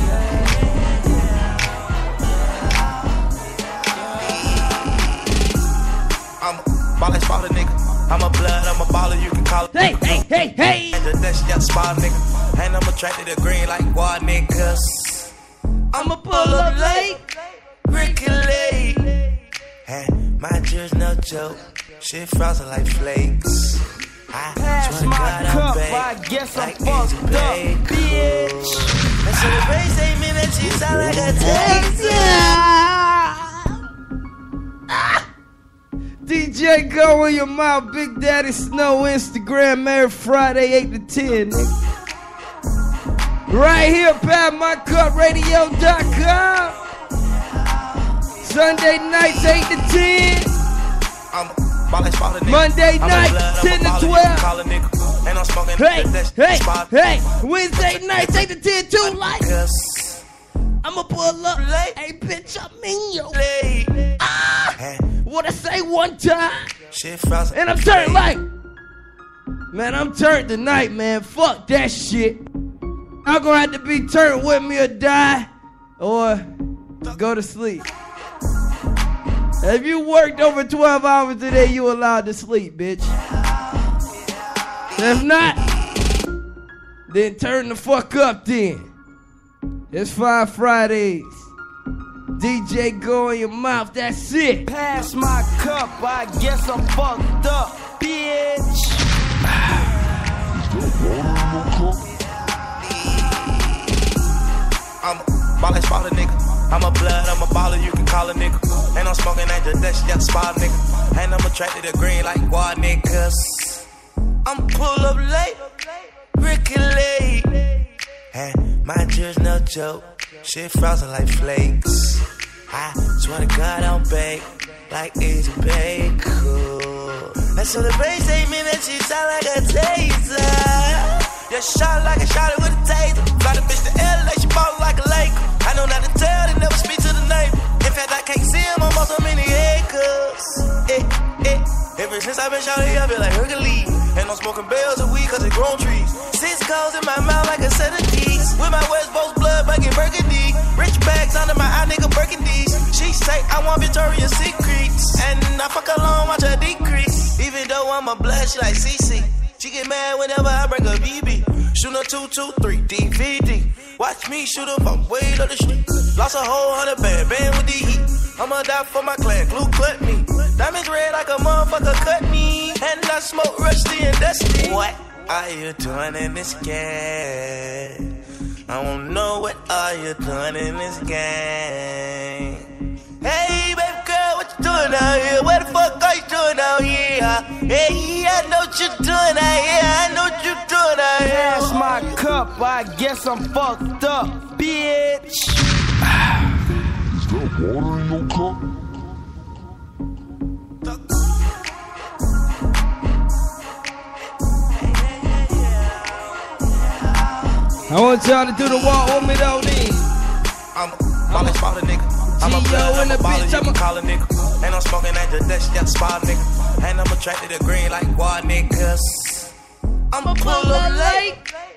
I'm a blood, I'm a baller, you can call it. Hey, hey, hey, hey. And the dash, yeah, spot nigga. And I'm attracted to green like guard niggas. I'ma pull up late. Ricki Lake. And my jury's no joke. Shit frozen like flakes. I Pass my God, cup, baked I guess I'm fucked up, bitch. And so the bass ain't mean that she sound like a taser. DJ Go in your mouth, Big Daddy Snow, Instagram every Friday, 8 to 10. Right here, PassMyCupRadio.com. Sunday nights, 8 to 10. I'm a baller, spot. Monday night, blood, 10 to 12. can Call a nigga. And I'm smoking Hey, that hey, spot hey. Wednesday nights, 8 to 10, too. Like. I'ma pull up. Late. Hey, bitch, I'm in your. Late. Say one time? shit frozen And I'm turned like, man, I'm turned tonight, man. Fuck that shit. I'm gonna have to be turned with me or die or go to sleep. If you worked over 12 hours today, you allowed to sleep, bitch. If not, then turn the fuck up then. It's Fie Fridays. DJ go in your mouth, that's it. Pass my cup, I guess I'm fucked up, bitch. I'm a baller, spot a nigga. I'm a blood, I'm a baller, you can call a nigga. And I'm smoking at the dash, yeah, spot a nigga. And I'm attracted to green like guard niggas. I'm pull up late, Ricki Lake. And my jury's no joke. Shit frozen like flakes. I swear to God, I'm baked like easy bake. Cool. And so the bass ain't mean that she sound like a taser. Just shot like a shot it with a taser. Fly the bitch to LA, she ball like a lake. I know not to tell, they never speak to the neighbor. In fact, I can't see him, I'm on so many acres. Eh, eh. Ever since I've been shot here, I feel like Hercules. And I'm smoking bells of weed cause it grown trees. Six calls in my mouth like a set of D's. Blood, she like CC. She get mad whenever I bring a BB. Shoot a 223 DVD. Watch me shoot up from way to the street. Lost a whole hundred band, band with the heat. I'ma die for my clan, glue cut me. Diamonds red like a motherfucker cut me. And I smoke rusty and dusty. What are you doing in this game? I wanna know what are you doing in this game? Doing out here? What the fuck are you doing out here? Hey, I know what you're doing out here. I know what you're doing out here. Pass my cup, I guess I'm fucked up, bitch. Is there water in your cup? I want y'all to do the walk with me though, then. I'm a baller, spot a nigga. I'm a blood, I'm in a the baller, you I'm can a- call a nigga. And I'm smoking at the dash, yeah, spot a nigga. And I'm attracted to green like guard niggas. I'ma pull up